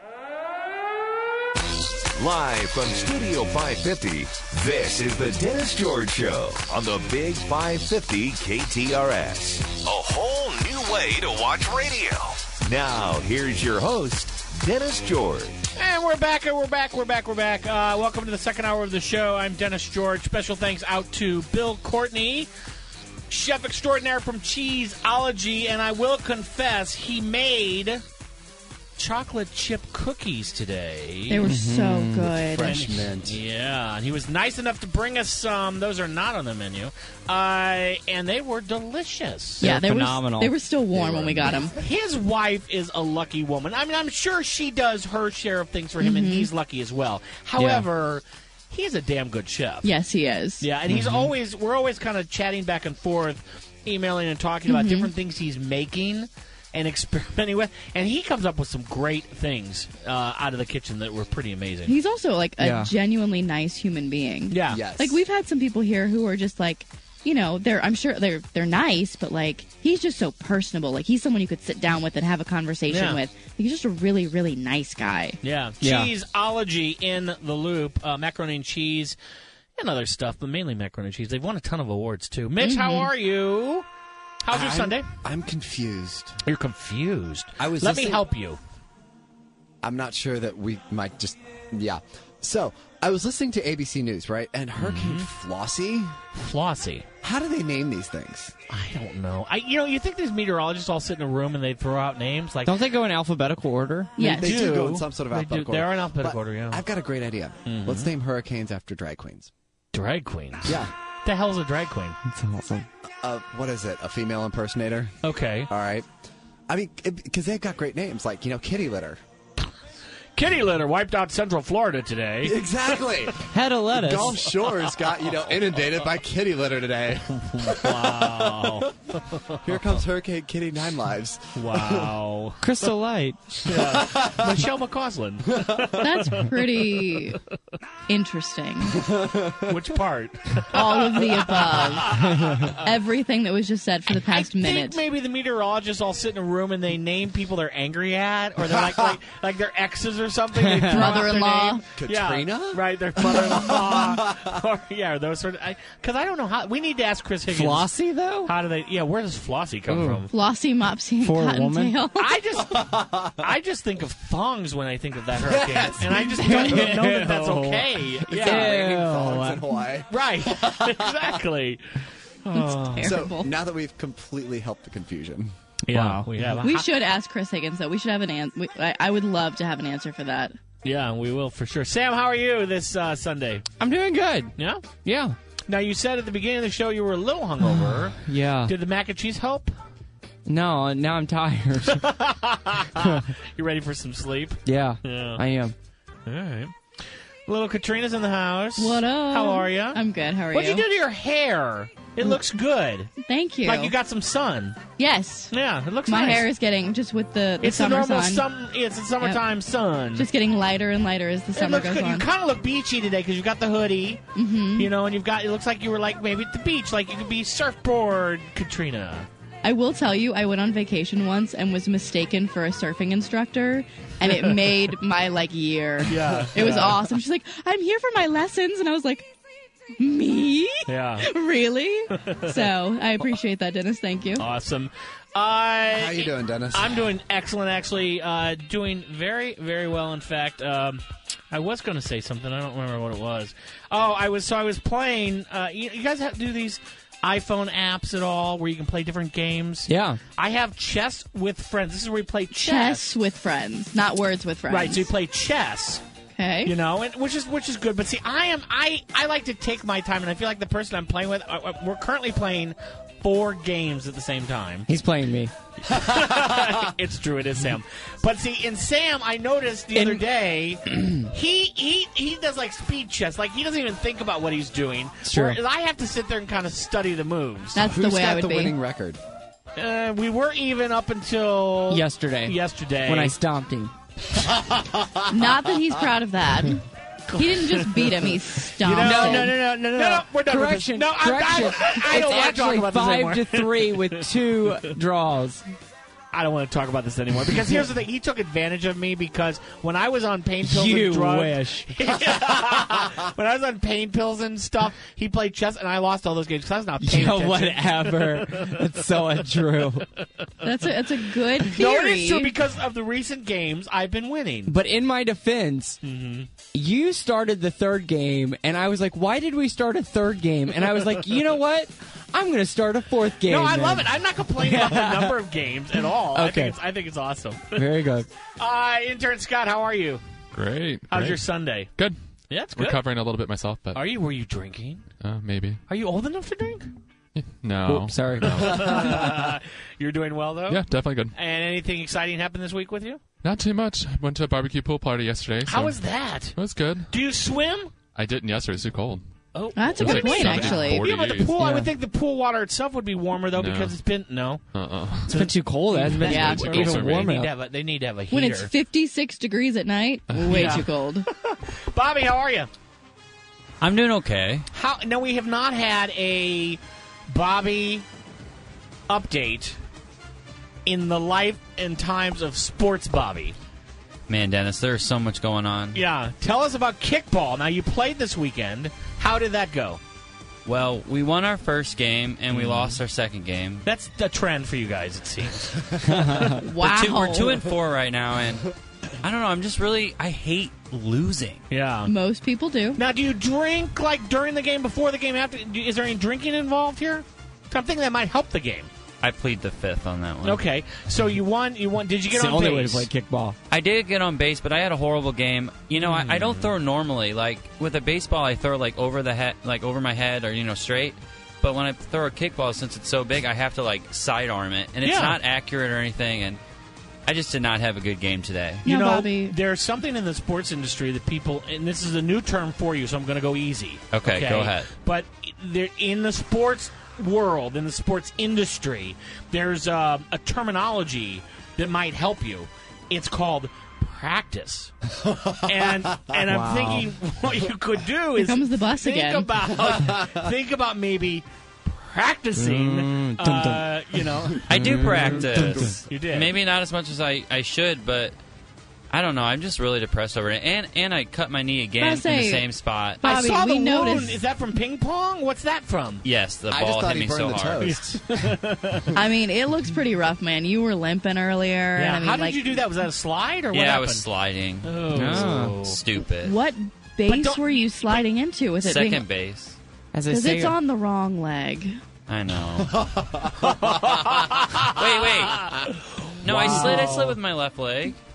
Live from Studio 550, this is the Dennis George Show on the Big 550 KTRS. A whole new way to watch radio. Now, here's your host, Dennis George. And we're back, and we're back, we're back, we're back. Uh, welcome to the second hour of the show. I'm Dennis George. Special thanks out to Bill Courtney, chef extraordinaire from Cheeseology, and I will confess, he made chocolate chip cookies today. They were so good. Fresh mint. Yeah, and he was nice enough to bring us some. Those are not on the menu, uh, and they were delicious. They're yeah, they phenomenal. were. They were still warm when we got them. His wife is a lucky woman. I mean, I'm sure she does her share of things for him, Mm-hmm. and he's lucky as well. However, he is a damn good chef. Yes, he is. Mm-hmm. Yeah, and he's always we're always kind of chatting back and forth, emailing and talking about Mm-hmm. different things he's making and experimenting with, and he comes up with some great things uh, out of the kitchen that were pretty amazing. He's also like a Yeah. genuinely nice human being. yeah, Yes. Like we've had some people here who are just like, you know, they're I'm sure they're they're nice, but like he's just so personable. Like he's someone you could sit down with and have a conversation Yeah. with. Like, he's just a really really nice guy. Yeah. Yeah. Cheeseology in the loop. Uh, macaroni and cheese and other stuff, but mainly macaroni and cheese. They've won a ton of awards, too. Mm-hmm. Mitch, how are you? How's your I'm- Sunday? I'm confused. You're confused. I was Let me listening- help you. I'm not sure that we might just. Yeah. So I was listening to ABC News, right? And Hurricane Flossie. Mm-hmm. Flossie. How do they name these things? I don't know. I you know, you think these meteorologists all sit in a room and they throw out names like Don't they go in alphabetical order? Yes. They do, do. go in some sort of They do. alphabetical They order. are in alphabetical But order, yeah. Mm-hmm. I've got a great idea. Let's name hurricanes after drag queens. drag queens. Yeah. The hell's a drag queen? That's awesome. Uh, what is it? A female impersonator? Okay. All right. I mean, because they've got great names, like, you know, Kitty Litter. Kitty litter wiped out Central Florida today. Exactly. Head of lettuce. Gulf Shores got, you know, inundated by kitty litter today. Wow. Here comes Hurricane Kitty Nine Lives. wow. Crystal Light. Michelle McCausland. That's pretty interesting. Which part? All of the above. Everything that was just said for the past I minute. Think maybe the meteorologists all sit in a room and they name people they're angry at, or they're like like, like their exes or something. They throw out their Mother-in-law. name. Katrina? yeah, right? Their mother-in-law, or yeah, or those sort of. Because I, don't know how. We need to ask Chris Higgins. Flossie, though? How do they? Yeah, where does Flossie come from? Flossie, Mopsy, and For a woman? Cottontail. I just, I just think of thongs when I think of that hurricane, and I just don't even know that that's okay. Yeah, Ew. Songs in Hawaii. right, exactly. It's terrible. So now that we've completely helped the confusion, Yeah, Wow. we have. we should ask Chris Higgins though. We should have an answer. I, I would love to have an answer for that. yeah, we will for sure. Sam, how are you this uh, Sunday? I'm doing good. Yeah. Yeah. Now you said at the beginning of the show you were a little hungover. Yeah. Did the mac and cheese help? No, now I'm tired. Uh-huh. You ready for some sleep? yeah, Yeah. I am. All right. Little Katrina's in the house. What up? How are you? I'm good. How are What'd you? you do to your hair? Mm. It looks good. Thank you. Like you got some sun. yes. Yeah, it looks My nice. hair is getting just with the, the It's a summer normal sun. sum. It's a summertime sun. just getting lighter and lighter as the it summer looks goes good. You on. kind of look beachy today because you got the hoodie, Mm. mm-hmm. you know, and you've got. It looks like you were like maybe at the beach, like you could be surfboard Katrina. I will tell you, I went on vacation once and was mistaken for a surfing instructor, and it made my like year. Yeah. It was awesome. She's like, "I'm here for my lessons," and I was like, "Me? Yeah, really?" so I appreciate that, Dennis. Thank you. awesome. Uh, how you doing, Dennis? I'm doing excellent, actually. Uh, doing very, very well. In fact, um, I was going to say something. I don't remember what it was. Oh, I was. So I was playing. Uh, you, you guys have to do these iPhone apps at all, where you can play different games. Yeah. I have chess with friends. This is where you play chess. Chess with friends, not words with friends. Right. So you play chess. okay. You know, and which is which is good. But see, I am I I like to take my time, and I feel like the person I'm playing with. Uh, uh, we're currently playing four games at the same time. He's playing me. it's true. It is Sam. But see, in Sam, I noticed the In- other day he he he does like speed chess. Like he doesn't even think about what he's doing. true. Whereas I have to sit there and kind of study the moves. That's Who's the way got I would the be. winning record? Uh, we were even up until Yesterday. Yesterday, When I stomped him. Not that Uh-huh. he's proud of that. He didn't just beat him; he stomped No, him. no, no, no, no, no, no. We're done with this. Correction. No, I- I- correction. I- I don't it's wanna talk actually about this five anymore. to three with two draws. I don't want to talk about this anymore because here's the thing: he took advantage of me because when I was on pain pills You and drugs, wish. when I was on pain pills and stuff, he played chess and I lost all those games because I was not paying You know, attention. whatever. It's so untrue. That's a that's a good No, theory. it is true because of the recent games I've been winning. But in my defense, Mm-hmm. you started the third game, and I was like, why did we start a third game? And I was like, you know what? I'm going to start a fourth game. No, I then. love it. I'm not complaining about the number of games at all. I Okay. think it's, I think it's awesome. Very good. Uh, intern Scott, how are you? Great. How's great. your Sunday? good? Yeah, it's Recovering a little bit myself, but Are you? Were you drinking? uh, maybe. Are you old enough to drink? No. Oops, sorry. You're doing well though. Yeah, definitely good. And anything exciting happened this week with you? Not too much. Went to a barbecue pool party yesterday. How so was that? It was good. Do you swim? I didn't yesterday. It's too cold. Oh, That's It a was good like point, seven, actually. forty Yeah, but the degrees. pool. I Yeah. would think the pool water itself would be warmer though No. because it's been no. Uh-uh. It's been too cold. It hasn't been Yeah. It's even cold for me. warmer. They need to have a, they need to have a heater. when it's 56 degrees at night, way Yeah. too cold. Bobby, how are you? I'm doing okay. How? No, we have not had a Bobby update in the life and times of sports Bobby. Man, Dennis, there's so much going on. Yeah, tell us about kickball. Now you played this weekend. How did that go? Well, we won our first game and we lost our second game. Mm. That's the trend for you guys, it seems. Wow. Two, we're two and four right now, and I don't know. I'm just really I hate losing. Yeah. Most people do. Now, do you drink like during the game, before the game, after? do- Is there any drinking involved here? I'm thinking that might help the game. I plead the fifth on that one. Okay, so you won. You won. Did you get It's the on only base? way to play kickball. I did get on base, but I had a horrible game. You know, I, I don't throw normally. Like with a baseball, I throw like over the head, like over my head, or you know, straight. But when I throw a kickball, since it's so big, I have to like sidearm it, and it's Yeah. not accurate or anything. And I just did not have a good game today. you No, know, Bobby. there's something in the sports industry that people, and this is a new term for you, so I'm going to go easy. Okay, go ahead. But there, in the sports world, in the sports industry, there's uh, a terminology that might help you. It's called practice, and and I'm thinking what you could do is comes the bus think again. about think about maybe practicing. uh, you know, Mm, I do practice. You did. Maybe not as much as I, I should, but I don't know. I'm just really depressed over it. And and I cut my knee again I in the say- same spot. I- I Bobby, saw the we wound. noticed- Is that from ping pong? What's that from? yes, the I just ball hit thought he me burned so the hard. toast. I mean, it looks pretty rough, man. You were limping earlier. and I Yeah, mean, how did like, you do that? Was that a slide or what Yeah, I happened? was sliding. Oh. Stupid. What But base don't- were you sliding into with it Second being? base. As I Because say, it's on the wrong leg. I know. wait, wait. No, I slid. I slid with my left leg.